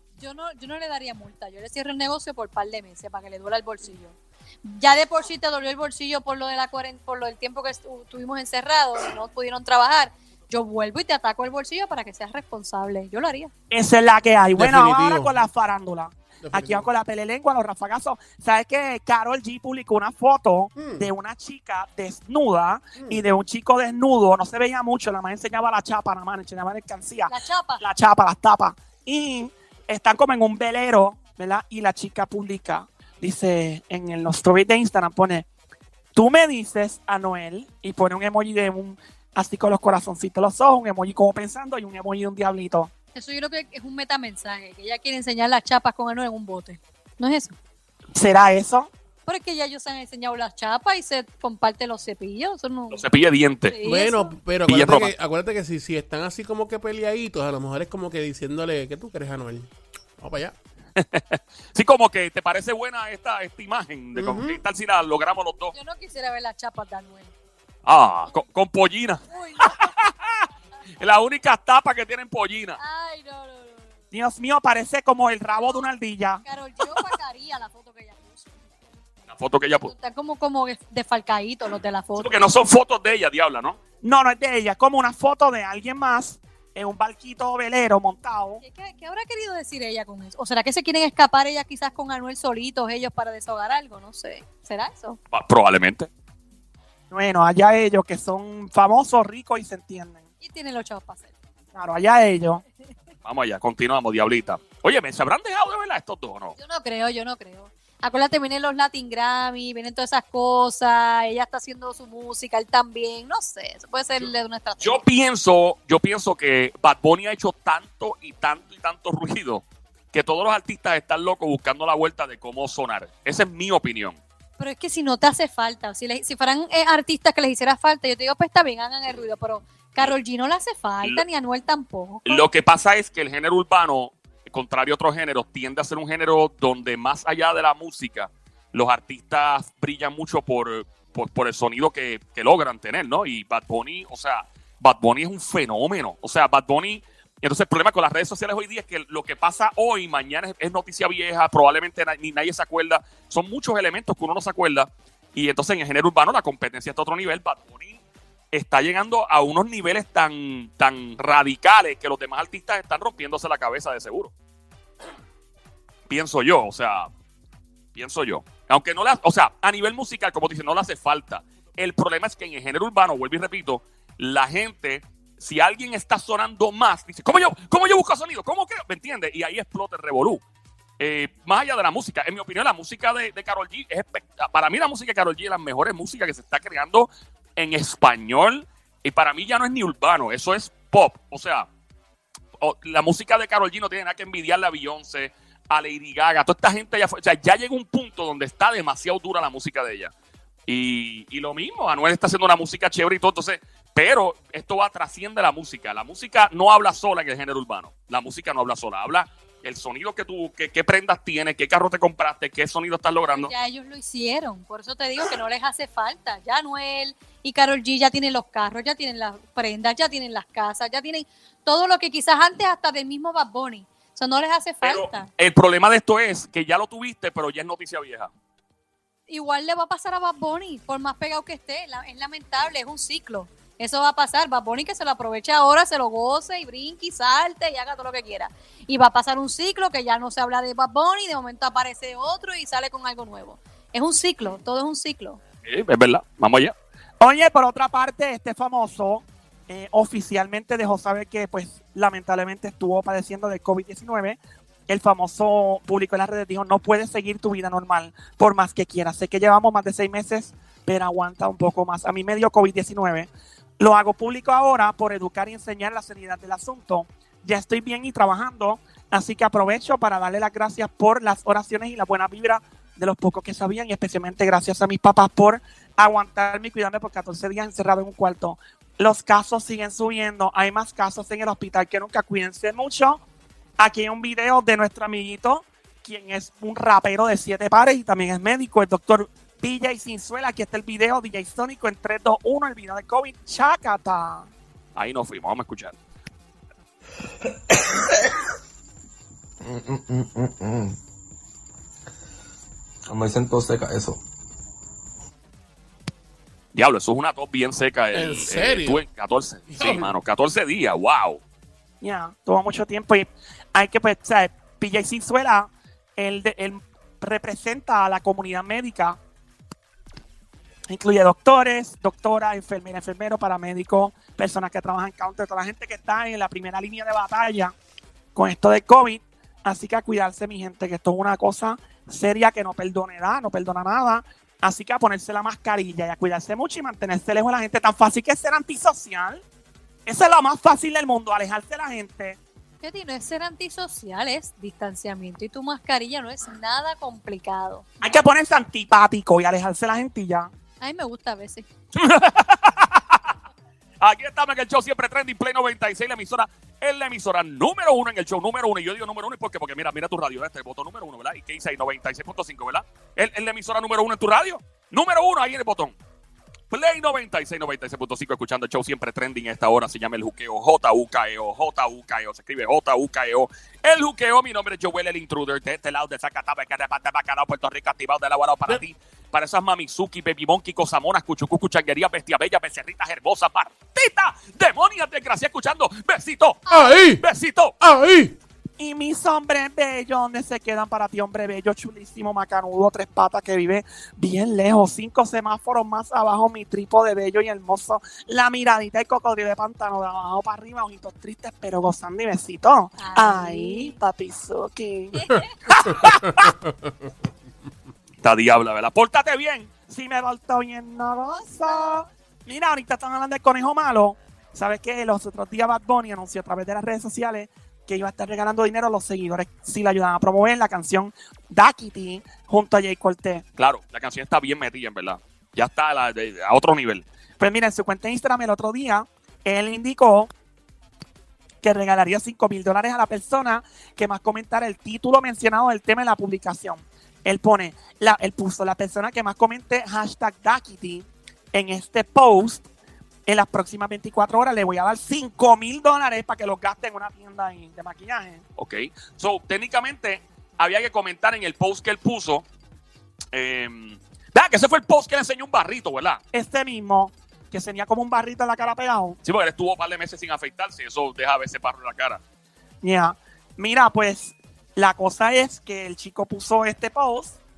Yo no, yo no le daría multa, yo le cierro el negocio por par de meses para que le duela el bolsillo. Ya de por sí te dolió el bolsillo por lo de la cuaren- por lo del tiempo que estu- estuvimos encerrados, y no pudieron trabajar. Yo vuelvo y te ataco el bolsillo para que seas responsable. Yo lo haría. Esa es la que hay. Bueno, Definitivo. ahora con la farándula. Aquí vamos con la pelelengua, los rafagazos. ¿Sabes que Carol G publicó una foto Mm. de una chica desnuda Mm. y de un chico desnudo? No se veía mucho, la más enseñaba la chapa, nada más enseñaba la alcancía. La chapa. la chapa, las tapas. Y están como en un velero, ¿verdad? Y la chica publica, dice en el- los stories de Instagram, pone, tú me dices, Anuel, y pone un emoji de un, así con los corazoncitos en los ojos, un emoji como pensando y un emoji de un diablito. Eso yo creo que es un metamensaje, que ella quiere enseñar las chapas con Anuel en un bote. ¿No es eso? ¿Será eso? Porque ya ellos se han enseñado las chapas y se comparten los cepillos. Eso no, Los cepillos de dientes. Sí, Bueno, eso. pero Pilla acuérdate que, acuérdate que si, si están así como que peleaditos, a lo mejor es como que diciéndole que tú crees, Anuel. Vamos para allá. Sí, como que te parece buena esta, esta imagen de cómo- Ujú. qué tal si la logramos los dos. Yo no quisiera ver las chapas de Anuel. Ah, con, con pollina. Uy, no. Las únicas tapas que tienen pollina. Ay, no, no, no, no. Dios mío, parece como el rabo de una ardilla. Carol, yo pagaría la foto que ella puso. La foto que ella puso. Están como, como desfalcaditos los de la foto. Porque no son fotos de ella, diabla, ¿no? No, no es de ella, es como una foto de alguien más en un barquito velero montado. ¿Qué, qué, qué habrá querido decir ella con eso? ¿O será que se quieren escapar ella quizás con Anuel solitos ellos para desahogar algo? No sé. ¿Será eso? Pa- Probablemente. Bueno, allá ellos que son famosos, ricos y se entienden. Y tienen los chavos para hacer. Claro, allá ellos. Vamos allá, continuamos, diablita. Oye, ¿me se habrán dejado de verdad estos dos o no? Yo no creo, yo no creo. Acuérdate, vienen los Latin Grammy, vienen todas esas cosas, ella está haciendo su música, él también, no sé, eso puede ser de una estrategia. Yo pienso, yo pienso que Bad Bunny ha hecho tanto y tanto y tanto ruido que todos los artistas están locos buscando la vuelta de cómo sonar. Esa es mi opinión. Pero es que si no te hace falta, si, le- si fueran eh, artistas que les hiciera falta, yo te digo, pues está bien, hagan el ruido, pero Carol G no le hace falta, Lo- ni Anuel tampoco. Lo que pasa es que el género urbano, contrario a otros géneros, tiende a ser un género donde más allá de la música, los artistas brillan mucho por, por, por el sonido que, que logran tener, ¿no? Y Bad Bunny, o sea, Bad Bunny es un fenómeno. O sea, Bad Bunny... Entonces el problema con las redes sociales hoy día es que lo que pasa hoy, mañana es, es noticia vieja, probablemente na- ni nadie se acuerda. Son muchos elementos que uno no se acuerda. Y entonces en el género urbano la competencia está a otro nivel. Bad Bunny está llegando a unos niveles tan, tan radicales que los demás artistas están rompiéndose la cabeza de seguro. Pienso yo, o sea, pienso yo. Aunque no las, o sea, a nivel musical, como dice, no le hace falta. El problema es que en el género urbano, vuelvo y repito, la gente, si alguien está sonando más, dice, ¿cómo yo, cómo yo busco sonido? ¿Cómo creo? ¿Me entiendes? Y ahí explota el revolú. Eh, más allá de la música, en mi opinión, la música de, de Karol G es espect- Para mí, la música de Karol G es la mejor música que se está creando en español. Y para mí ya no es ni urbano, eso es pop. O sea, o- la música de Karol G no tiene nada que envidiarle a Beyoncé, a Lady Gaga, toda esta gente allá afuera. O sea, ya llega un punto donde está demasiado dura la música de ella. Y, y lo mismo, Anuel está haciendo una música chévere y todo, entonces, pero esto va trasciende la música. La música no habla sola en el género urbano. La música no habla sola, habla el sonido que tú, que- qué prendas tienes, qué carro te compraste, qué sonido estás logrando. Ya ellos lo hicieron, por eso te digo que no les hace falta. Ya Anuel y Carol G ya tienen los carros, ya tienen las prendas, ya tienen las casas, ya tienen todo lo que quizás antes hasta del mismo Bad Bunny. Eso no les hace Pero falta. el problema de esto es que ya lo tuviste, pero ya es noticia vieja. Igual le va a pasar a Bad Bunny, por más pegado que esté. La- es lamentable, es un ciclo. Eso va a pasar. Bad Bunny que se lo aproveche ahora, se lo goce y brinque y salte y haga todo lo que quiera. Y va a pasar un ciclo que ya no se habla de Bad Bunny, de momento aparece otro y sale con algo nuevo. Es un ciclo, todo es un ciclo. Sí, es verdad, vamos allá. Oye, por otra parte, este famoso eh, oficialmente dejó saber que, pues, lamentablemente estuvo padeciendo de COVID-19. El famoso público en las redes dijo, no puedes seguir tu vida normal por más que quieras. Sé que llevamos más de seis meses, pero aguanta un poco más. A mí me dio COVID-19. Lo hago público ahora por educar y enseñar la seriedad del asunto. Ya estoy bien y trabajando, así que aprovecho para darle las gracias por las oraciones y la buena vibra de los pocos que sabían y especialmente gracias a mis papás por aguantarme y cuidarme por 14 días encerrado en un cuarto. Los casos siguen subiendo. Hay más casos en el hospital que nunca. Cuídense mucho. Aquí hay un video de nuestro amiguito, quien es un rapero de siete pares y también es médico, el doctor DJ Sinzuela. Aquí está el video, DJ Sónico en 3, 2, 1, el video de COVID. Chacata. Ahí nos fuimos, vamos a escuchar. Me dicen todo seca eso. Diablo, eso es una tos bien seca. el- ¿En el- serio? tú en 14. Sí, Diablo. mano, 14 días, wow. Ya, tuvo mucho tiempo y hay que pues, ¿sabes? PJ Sinzuela, él, de- él representa a la comunidad médica. Incluye doctores, doctoras, enfermeras, enfermeros, paramédicos, personas que trabajan counter, toda la gente que está en la primera línea de batalla con esto del COVID. Así que a cuidarse, mi gente, que esto es una cosa seria que no perdonará, no perdona nada. Así que a ponerse la mascarilla y a cuidarse mucho y mantenerse lejos de la gente. Tan fácil que es ser antisocial. Esa es la más fácil del mundo, alejarse de la gente. Fíjate, no es ser antisocial, es distanciamiento y tu mascarilla no es nada complicado. Hay que ponerse antipático y alejarse de la gente y ya. A mí me gusta a veces. Aquí estamos en el show siempre trending, Play 96, la emisora es la emisora número uno en el show, número uno. Y yo digo número uno, ¿y ¿por qué? Porque mira, mira tu radio, este el botón número uno, ¿verdad? Y qué dice ahí, 96.5, ¿verdad? ¿Es, es la emisora número uno en tu radio. Número uno, ahí en el botón. Play 96, 96.5, escuchando el show siempre trending a esta hora. Se llama el juqueo J-U-K-E-O, J-U-K-E-O, E se escribe J-U-K-E-O. E El juqueo, mi nombre es Joel el Intruder, de este lado de Zacatapa, que reparte bacalao, Puerto Rico, activado del agua para ti. para esas mamizuki, baby monkey, cosamonas, cuchucucu, changuerías, bestia bella, becerritas hermosas, partitas, demonias, desgracia, escuchando. Besito, ¡Ahí! besito. ¡Ahí! Y mis hombres bellos, ¿dónde se quedan para ti, hombre bello, chulísimo, macanudo, tres patas que vive bien lejos, cinco semáforos más abajo, mi tripo de bello y hermoso, la miradita y cocodrilo de pantano, de abajo para arriba, ojitos tristes, pero gozando y besito. Ay. Ay, papi Suki. Esta diabla, ¿verdad? Pórtate bien. Si me volto bien nervioso. Mira, ahorita están hablando del conejo malo. ¿Sabes qué? Los otros días Bad Bunny anunció a través de las redes sociales que iba a estar regalando dinero a los seguidores si le ayudaban a promover la canción Daquiti junto a Jay Cortez. Claro, la canción está bien metida, en verdad. Ya está a, la- de- a otro nivel. Pues mira, en su cuenta de Instagram el otro día, él indicó que regalaría 5 mil dólares a la persona que más comentara el título mencionado del tema en la publicación. Él pone, la, él puso la persona que más comente hashtag Daquiti en este post. En las próximas 24 horas le voy a dar 5 mil dólares para que los gaste en una tienda ahí de maquillaje. ¿Ok? So, técnicamente, había que comentar en el post que él puso. Eh, vea que ese fue el post que le enseñó un barrito, ¿verdad? Este mismo, que tenía como un barrito en la cara pegado. Sí, porque él estuvo un par de meses sin afeitarse. Eso deja a veces barro en la cara. Ya. Mira, pues la cosa es que el chico puso este post